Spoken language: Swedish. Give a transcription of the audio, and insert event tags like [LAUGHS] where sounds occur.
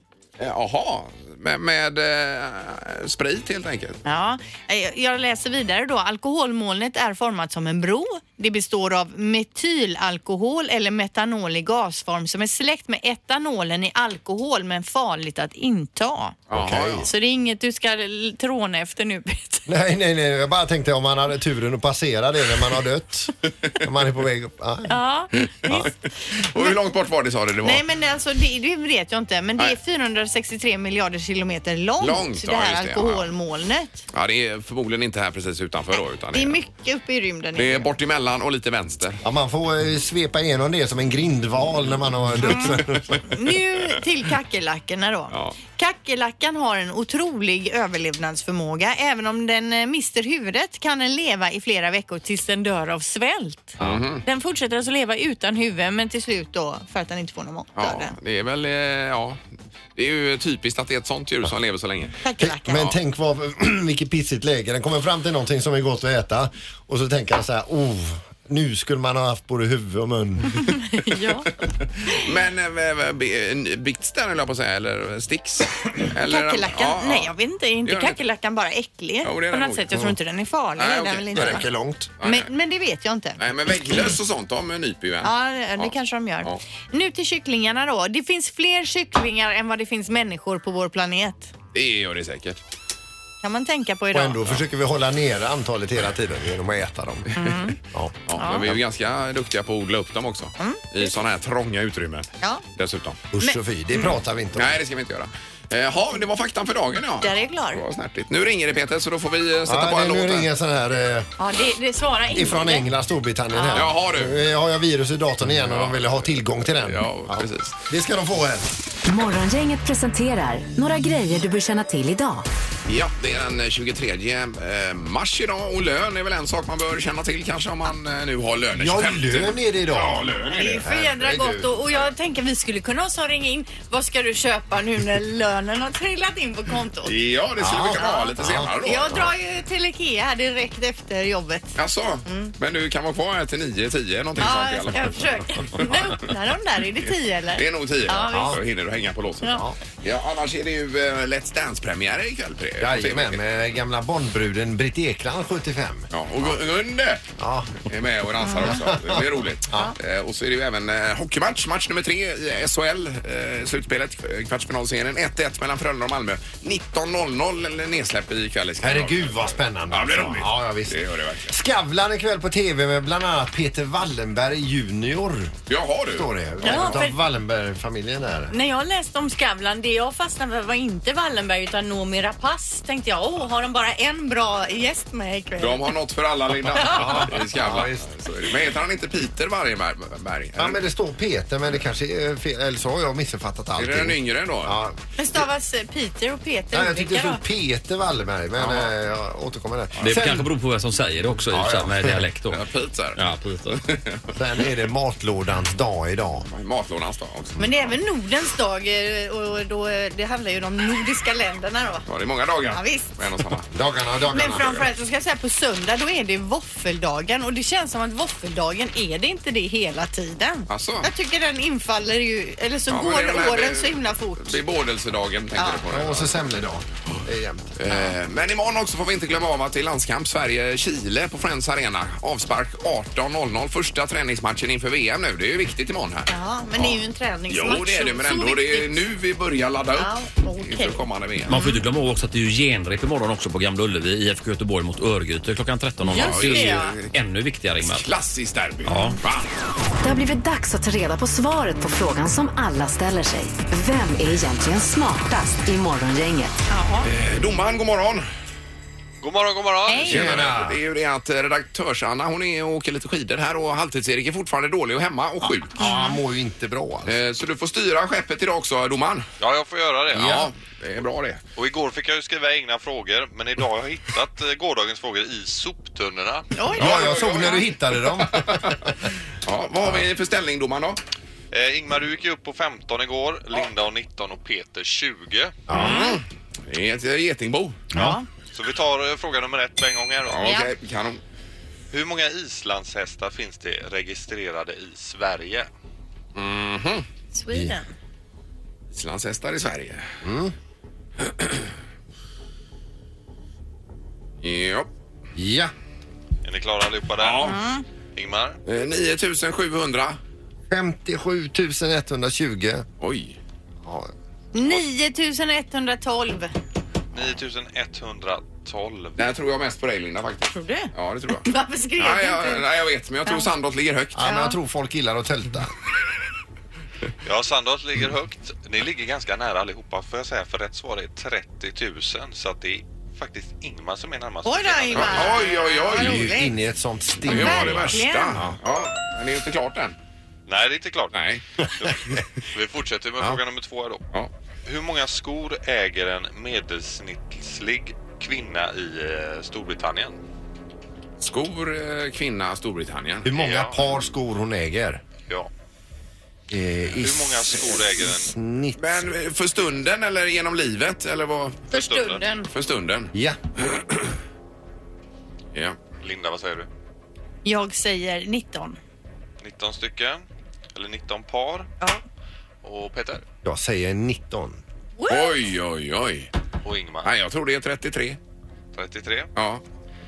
Eh, Jaha, med, med eh, sprit helt enkelt. Ja, eh, jag läser vidare då. Alkoholmolnet är format som en bro. Det består av metylalkohol eller metanol i gasform som är släkt med etanolen i alkohol men farligt att inta. Jaha, Okej. ja. [LAUGHS] Så det är inget du ska l- tråna efter nu [LAUGHS] Peter. Nej, nej, nej. Jag bara tänkte om man hade turen att passera det när man har dött. När man är på väg upp. Ah. Ja, visst. Och hur långt bort var det sa du det var? Nej men alltså det, det vet jag inte. Men det är Nej. 463 miljarder kilometer långt, Långt, ja, det här just det, ja, ja. alkoholmolnet. Ja, det är förmodligen inte här precis utanför då. Utan Det är mycket uppe i rymden. det är bort emellan och lite vänster. Ja, man får eh, svepa igenom det som en grindval när man har [LAUGHS] dött. Nu till kackerlackorna då. Ja. Kackerlackan har en otrolig överlevnadsförmåga. Även om den eh, mister huvudet kan den leva i flera veckor tills den dör av svält. Mhm. Den fortsätter alltså leva utan huvud men till slut då för att den inte får någon mat dör Ja, den. det är väl, eh, ja. Det är ju typiskt att det är ett sånt djur som lever så länge. Kackerlackan. Men tänk vad, [CLEARS THROAT] vilket pissigt läge. Den kommer fram till någonting som är gott att äta och så tänker han så här, oh, nu skulle man ha haft både huvud och mun. [LAUGHS] ja. Men eh, be- en bits där höll jag på att säga, eller [LAUGHS] sticks? Eller- Kackerlackan? Ja, ja. Nej, jag vet inte. Är inte Gör den kackerlackan bara äcklig? Jo, det är på den nog. något sätt. Jag tror inte den är farlig. Nej, Nej, okej. den vill Det inte. räcker långt. Men, men det vet jag inte. Nej, men vägglöss och sånt, de nyper ju en. Ja, det kanske de gör. Ja. Nu till kycklingarna då. Det finns fler kycklingar än vad det finns människor på vår planet. Det gör det säkert. Kan man tänka på Och idag. ändå försöker vi hålla nere antalet hela tiden genom att äta dem. Ja. Ja, Men vi är ju ganska duktiga på att odla upp dem också. I sådana här trånga utrymmen. Mm. Ja. Dessutom. Usch och fy, det pratar vi inte om. Nej, det ska vi inte göra. Eh, Jaha, det var faktan för dagen ja. Där är jag klar. Det var snärtigt. Nu ringer det Peter så då får vi eh, sätta på Ja, en det, nu låt. ringer här. en sån här eh, Ja, det, det svarar inte. ifrån England, Storbritannien här. Jaha, du. Nu har jag virus i datorn igen och de vill ha tillgång till den. Ja, precis. Det ska de få här. Morgongänget presenterar några grejer du bör känna till idag. Ja, det är den eh, 23 eh, mars idag och lön är väl en sak man bör känna till kanske om man eh, nu har löner. Ja, 25. lön är det idag. Ja, lön är Det är ju det. för jädra Herregud. gott och, och jag tänker vi skulle kunna ha en som ringer in. Vad ska du köpa nu när lönen har trillat in på kontot? Ja, det skulle vi kunna ha lite senare då. Jag drar ju till Ikea här direkt efter jobbet. Jaså? Men du kan vara kvar här till 9, 10 någonting Mm. Ja, sånt i alla fall. jag ska försöka. Men öppnar de där? Är det tio eller? Det är nog 10. Ja, Då hinner du hänga på låset. Ja. Ja. annars är det ju eh, Let's Dance-premiär ikväll. Pre- på Jajamän, TV. med gamla Bondbruden Britt Ekland 75. Ja, och Gun- Gunde Ja. är med och dansar också. Det blir roligt. Eh, Och så är det ju även eh, hockeymatch, match nummer tre i SHL, eh, slutspelet, eh, kvartsfinalserien. 1-1 mellan Frölunda och Malmö. 19.00 eller nedsläpp ikväll. i Skandinavien. Herregud vad spännande. Ja, det blir alltså. roligt. Ja, ja, visst. Det gör det verkligen. Skavlan ikväll på TV med bland annat Peter Wallenberg junior. Jaha du. Står det. Ja, Utav för- Wallenberg-familjen där. När jag läste om Skavlan, det jag fastnade för var inte Wallenberg utan Noomi Rapace. Tänkte jag, åh, har de bara en bra gäst med ikväll? De har något för alla Linda. Ja, i [LAUGHS] Ja, Skavlan. visst. Så är det. Men heter han inte Peter Wargenberg? Berg? Ja, men det står Peter, men det kanske är fel. Eller så har jag missuppfattat Är allting. det den yngre då? Ja. Men stavas eh, Peter och Peter Nej, jag tyckte det olika stod Peter Wallenberg, men eh, jag återkommer där. Det sen, kanske beror på vem som säger det också i och för sig med dialekt då. Ja, Peter. Ja, Peter. sen är det matlådans dag idag. Matlådans dag också. Men det är även Nordens dag eh, och då, eh, det handlar ju om de nordiska länderna då. Ja, det är många dagar. Ja, visst. Med en och samma. Dagarna och dagarna. Men framförallt så ska jag säga på söndag då är det våffeldagen och det känns som att våffeldagen är det inte det hela tiden. Asså? Jag tycker den infaller ju, eller så Alltså. Ja, men det är går den här åren be- så himla fort. Bebådelsedagen tänker du på. Ja, Det. och så semledag. Det är jämnt. Eh, Men imorgon också får vi inte glömma av att det är landskamp Sverige-Chile på Friends Arena. Avspark 18.00. Första träningsmatchen inför VM nu. Det är ju viktigt imorgon här. Ja, men det är ju en träningsmatch. Jo, det är det, så- men så ändå det är viktigt. nu vi börjar ladda upp Ja, okej. inför kommande VM. Man får inte glömma också att det är ju genrep imorgon också på Gamla Ullevi. IFK Göteborg mot Örgryte klockan 13.00. Just är det, ju ja. ännu viktigare Ingmar. Klassiskt derby. Ja. Va? Det har blivit dags att ta reda på svaret på frågan som alla ställer sig. Vem är egentligen smartast i Morgongänget? Eh, Domaren, god morgon. God morgon, god morgon. Det är ju det att redaktörs-Anna hon är och åker lite skidor här och halvtids-Erik är fortfarande dålig och hemma och sjuk. Ja, han mår ju inte bra alltså. Eh, Så du får styra skeppet idag också, domaren. Ja, jag får göra det. det är bra det. Och igår fick jag ju skriva egna frågor, men idag har jag hittat eh, gårdagens frågor i soptunnorna. Oj, Ja, jag såg när du hittade dem. Ja, vad har vi för ställning, domaren då? Eh, Ingmar, du gick ju upp på 15 igår, Linda och 19 och Peter 20. Det är ett eh, getingbo. Ja. Så vi tar eh, fråga nummer ett på en gång här då. Ja, okej. Kanon. Hur många islandshästar finns det registrerade i Sverige? Sweden. Islandshästar i Sverige. Ja. Ja. Är ni klara allihopa där? Ingmar? Eh, 9700. 57 120. Oj. Ja. 9112. 9112. Där tror jag mest på dig, Linda, faktiskt. Tror du? Ja, det tror [LAUGHS] jag. Varför skrev Nej, du inte? jag, nej, jag vet, men jag tror Sandholt ligger högt. Ja, men jag tror folk gillar att tälta. Ja, Sandholt ligger högt. Ni ligger ganska nära allihopa får jag säga, för rätt svar är 30 000. Så att det är faktiskt Ingmar som är närmast. Oj då, Ingmar. Oj, oj, Det oj. är roligt. ju inne i ett sånt sting. Det var det Verkligen. värsta. Ja, men det är ju inte klart än. Nej, det är inte klart. Nej. Vi fortsätter med fråga nummer två här då. Ja. Hur många skor äger en medelsnittlig kvinna i eh, Storbritannien? Skor, eh, kvinna, Storbritannien. Hur många Ja. par skor hon äger. Ja. Eh, Hur många skor äger en? Snitt. Men eh, för stunden eller genom livet? Eller vad? För stunden. För stunden. Ja. Ja. Linda, vad säger du? Jag säger 19. 19 stycken. Eller 19 par. Ja. Och Peter? Jag säger 19. Oj, oj, oj. Och Ingmar? Nej, jag tror det är 33. 33. Ja.